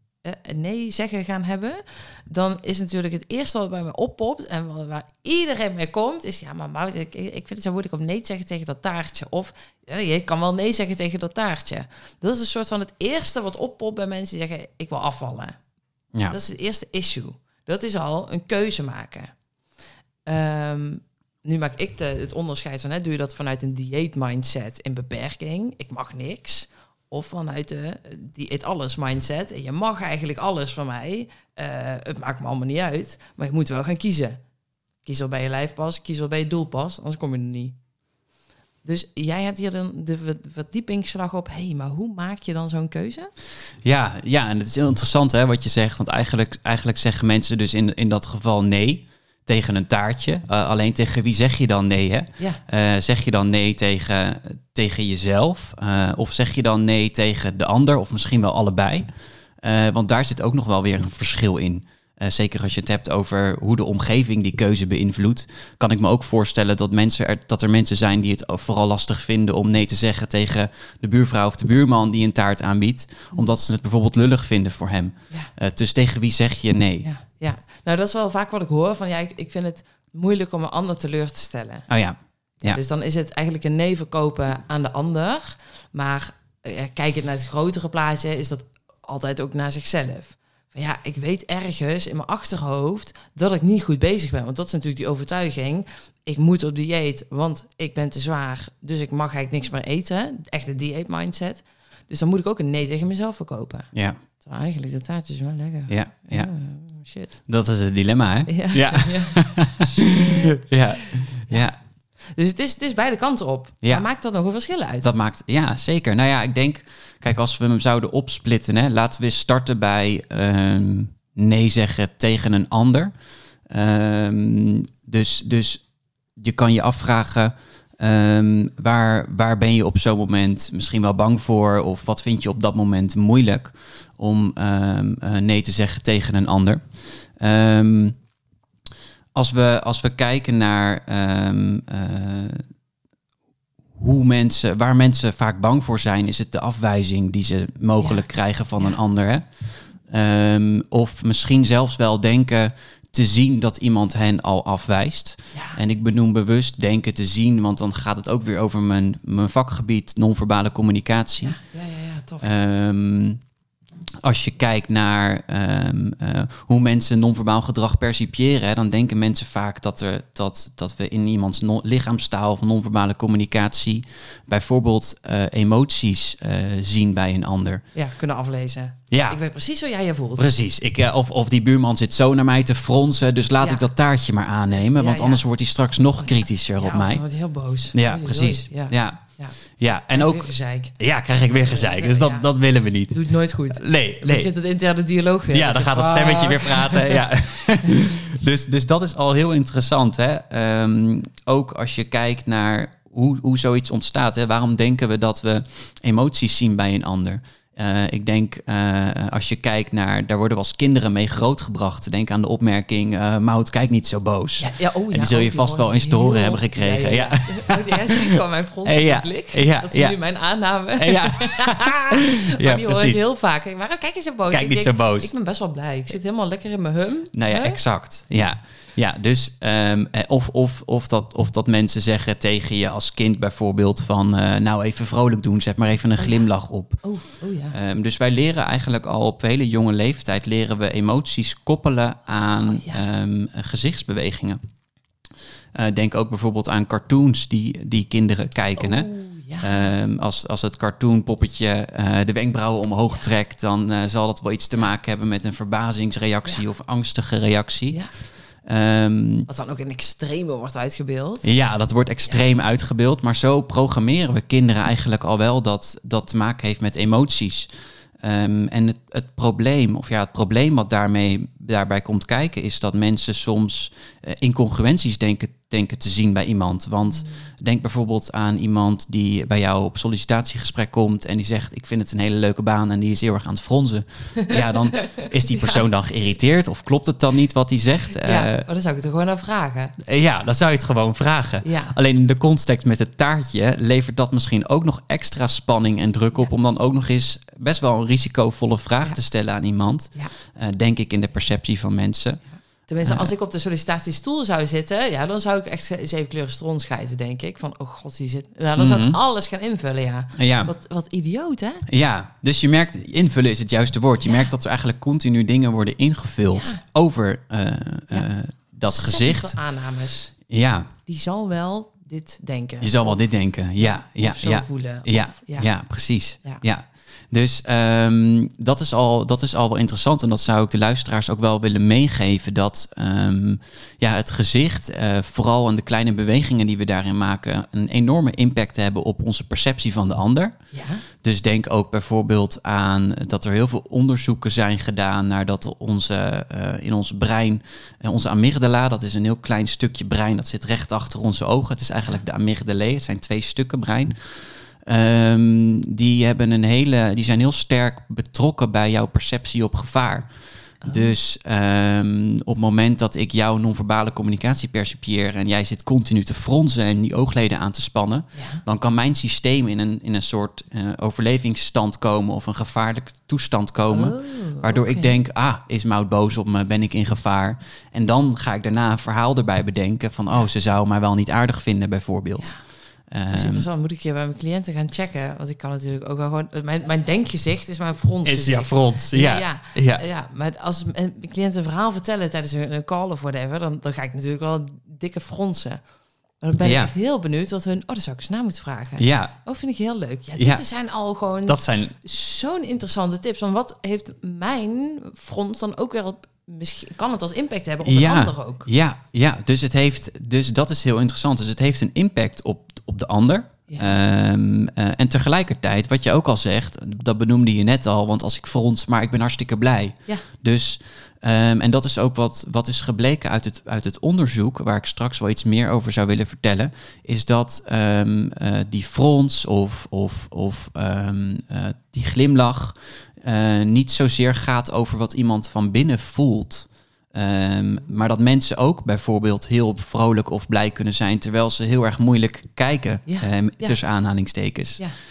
nee zeggen gaan hebben, dan is natuurlijk het eerste wat bij me oppopt en waar, iedereen mee komt, is ja, maar Mout, ik, ik vind het zo moeilijk om nee te zeggen tegen dat taartje. Of je kan wel nee zeggen tegen dat taartje. Dat is een soort van het eerste wat oppopt bij mensen die zeggen, ik wil afvallen. ja. Dat is het eerste issue. Dat is al een keuze maken. Ehm, nu maak ik de, het onderscheid van, hè, doe je dat vanuit een dieet mindset in beperking, ik mag niks, of vanuit de eh, dieet alles mindset, en je mag eigenlijk alles van mij, eh, het maakt me allemaal niet uit, maar je moet wel gaan kiezen. Kies wel bij je lijf past, kies wel bij je doel past, anders kom je er niet. Dus jij hebt hier dan de ver- verdiepingsslag op, hey, maar hoe maak je dan zo'n keuze? Ja, ja, en het is heel interessant hè, wat je zegt. Want eigenlijk, eigenlijk zeggen mensen dus in, in dat geval nee tegen een taartje. Eh, alleen tegen wie zeg je dan nee? Hè? Ja, Eh, zeg je dan nee tegen, tegen jezelf? Eh, of zeg je dan nee tegen de ander? Of misschien wel allebei? Want daar zit ook nog wel weer een verschil in. Zeker als je het hebt over hoe de omgeving die keuze beïnvloedt, kan ik me ook voorstellen dat, mensen er, dat er mensen zijn die het vooral lastig vinden om nee te zeggen tegen de buurvrouw of de buurman die een taart aanbiedt, omdat ze het bijvoorbeeld lullig vinden voor hem. ja. Dus tegen wie zeg je nee? Ja, nou dat is wel vaak wat ik hoor van ja, ik, ik vind het moeilijk om een ander teleur te stellen. Oh ja, Ja. Dus dan is het eigenlijk een nee verkopen aan de ander. Maar eh, kijkend naar het grotere plaatje is dat altijd ook naar zichzelf. Van ja, ik weet ergens in mijn achterhoofd dat ik niet goed bezig ben. Want dat is natuurlijk die overtuiging. Ik moet op dieet, want ik ben te zwaar. Dus ik mag eigenlijk niks meer eten. Echt een dieet mindset. Dus dan moet ik ook een nee tegen mezelf verkopen. ja, Terwijl eigenlijk, dat taartje is wel lekker. ja, ja. Shit. Dat is het dilemma, hè? Ja. Ja. Ja, ja. Dus het is, het is beide kanten op. Ja. Maar maakt dat nog een verschil uit? Dat maakt, ja, zeker. Nou ja, ik denk, kijk, als we hem zouden opsplitten, hè, laten we starten bij ehm, nee zeggen tegen een ander. Ehm, dus, dus je kan je afvragen, ehm, waar, waar ben je op zo'n moment misschien wel bang voor? Of wat vind je op dat moment moeilijk om ehm, eh, nee te zeggen tegen een ander? Ehm, als, we, als we kijken naar eh, hoe mensen, waar mensen vaak bang voor zijn, is het de afwijzing die ze mogelijk krijgen van een ander. Hè? Of misschien zelfs wel denken te zien dat iemand hen al afwijst. Ja. En ik benoem bewust denken te zien, want dan gaat het ook weer over mijn, mijn vakgebied non-verbale communicatie. Ja, ja, ja, ja, tof. Als je kijkt naar ehm, eh, hoe mensen non-verbaal gedrag percipiëren, hè, dan denken mensen vaak dat, er, dat, dat we in iemands lichaamstaal of non-verbale communicatie bijvoorbeeld eh, emoties eh, zien bij een ander. ja, kunnen aflezen. Ja, Ik weet precies hoe jij je voelt. precies. Ik, of, of die buurman zit zo naar mij te fronsen, dus laat Ja. ik dat taartje maar aannemen, Ja, want ja. anders wordt hij straks nog kritischer ja, op mij. dan wordt hij heel boos. Ja, precies. Ja. Ja. Ja. En ook gezeik. ja, krijg ik weer gezeik. Dus dat, Ja. dat willen we niet. Doe het nooit goed. Nee, nee. begint het interne dialoog weer. Ja, dan gaat dat stemmetje weer praten. Ja. dus, dus dat is al heel interessant. Hè? Ehm, ook als je kijkt naar hoe, hoe zoiets ontstaat. Hè? Waarom denken we dat we emoties zien bij een ander? Eh, ik denk, eh, als je kijkt naar, daar worden wel eens kinderen mee grootgebracht. Denk aan de opmerking, eh Mout, kijk niet zo boos. Ja, ja, oh, En ja, die zul je oh, vast hoor wel eens te horen heel- hebben gekregen, Ja, ja. ja. Oh, kwam mijn ja. blik. Dat is nu mijn aanname. Ja. maar Ja, die hoor ik heel vaak. Waarom kijk je zo boos? Kijk Ik niet denk, zo boos. Ik ben best wel blij. Ik zit helemaal lekker in mijn hum. Nou ja, exact. Ja, ja dus ehm, eh, of, of, of, dat, of dat mensen zeggen tegen je als kind bijvoorbeeld van... eh, nou, even vrolijk doen, zet maar even een Oh ja. glimlach op. Oh, oh ja. Ehm, dus wij leren eigenlijk al op hele jonge leeftijd... leren we emoties koppelen aan Oh ja. ehm, gezichtsbewegingen. Eh, denk ook bijvoorbeeld aan cartoons die, die kinderen kijken. hè? Oh, ja. Als, als het cartoonpoppetje eh, de wenkbrauwen omhoog trekt, dan zal dat wel iets te maken hebben met een verbazingsreactie Ja. of angstige reactie. Ehm, Wat dan ook in extreme wordt uitgebeeld. ja, dat wordt extreem uitgebeeld, maar zo programmeren we kinderen eigenlijk al wel dat dat te maken heeft met emoties. Ehm, en het, het probleem, of ja, het probleem wat daarmee daarbij komt kijken, is dat mensen soms uh, incongruenties denken, denken te zien bij iemand. Want denk bijvoorbeeld aan iemand die bij jou op sollicitatiegesprek komt en die zegt: Ik vind het een hele leuke baan en die is heel erg aan het fronzen. ja, dan is die persoon dan geïrriteerd of klopt het dan niet wat hij zegt? Ja, maar dan zou ik het er gewoon naar vragen. ja, dan zou je het gewoon vragen. Ja. Alleen in de context met het taartje levert dat misschien ook nog extra spanning en druk op om dan ook nog eens best wel een risicovolle vraag te stellen aan iemand. Uh, denk ik in de perceptie van mensen. Tenminste, als ik op de sollicitatiestoel zou zitten, ja, dan zou ik echt zeven kleuren stron schijten, denk ik. Van, oh god, die zit... Nou, dan zou ik alles gaan invullen, ja. ja. Wat, wat idioot, hè? Ja, dus je merkt, invullen is het juiste woord. Je merkt dat er eigenlijk continu dingen worden ingevuld over uh, uh, dat gezicht. aannames. Ja. Die zal wel dit denken. Je zal wel dit denken, ja. ja, zo ja, voelen. Ja, of, ja. ja, precies. ja. Dus um, dat, is al, dat is al wel interessant. En dat zou ik de luisteraars ook wel willen meegeven. Dat um, ja, het gezicht, uh, vooral en de kleine bewegingen die we daarin maken, een enorme impact hebben op onze perceptie van de ander. Ja. Dus denk ook bijvoorbeeld aan dat er heel veel onderzoeken zijn gedaan naar dat onze, uh, in ons brein, uh, onze amygdala, dat is een heel klein stukje brein, dat zit recht achter onze ogen. Het is eigenlijk de amygdala. Het zijn twee stukken brein. Um, die, hebben een hele, die zijn heel sterk betrokken bij jouw perceptie op gevaar. Oh. Dus um, op het moment dat ik jouw non-verbale communicatie percipieer en jij zit continu te fronsen en die oogleden aan te spannen, ja. dan kan mijn systeem in een, in een soort uh, overlevingsstand komen of een gevaarlijke toestand komen. Oh, waardoor okay. ik denk, ah, is Mout boos op me? Ben ik in gevaar? En dan ga ik daarna een verhaal erbij bedenken van, oh, ze zou mij wel niet aardig vinden bijvoorbeeld. Ja. Dat is interessant. Moet ik je bij mijn cliënten gaan checken? Want ik kan natuurlijk ook wel gewoon... Mijn, mijn denkgezicht is mijn frons. Is ja, frons. Ja. Ja, ja. ja. ja. Maar als mijn cliënten een verhaal vertellen tijdens een, call of whatever... Dan, dan ga ik natuurlijk wel dikke fronsen. Maar dan ben ik Ja. echt heel benieuwd wat hun... Oh, dat zou ik eens na moeten vragen. Ja, Oh, vind ik heel leuk. Ja, dit Ja. zijn al gewoon dat zijn... zo'n interessante tips. Want wat heeft mijn frons dan ook weer op... Misschien kan het als impact hebben op Ja. een ander ook. Ja, ja dus, het heeft, dus dat is heel interessant. Dus het heeft een impact op, op de ander. Ja. Ehm, eh, en tegelijkertijd, wat je ook al zegt, dat benoemde je net al, want als ik frons, maar ik ben hartstikke blij. Ja. Dus, ehm, en dat is ook wat, wat is gebleken uit het, uit het onderzoek, waar ik straks wel iets meer over zou willen vertellen, is dat ehm, eh, die frons of, of, of eh, die glimlach niet zozeer gaat over wat iemand van binnen voelt. Ehm, maar dat mensen ook bijvoorbeeld heel vrolijk of blij kunnen zijn terwijl ze heel erg moeilijk kijken, Ja, ehm, ja. tussen aanhalingstekens. Ja.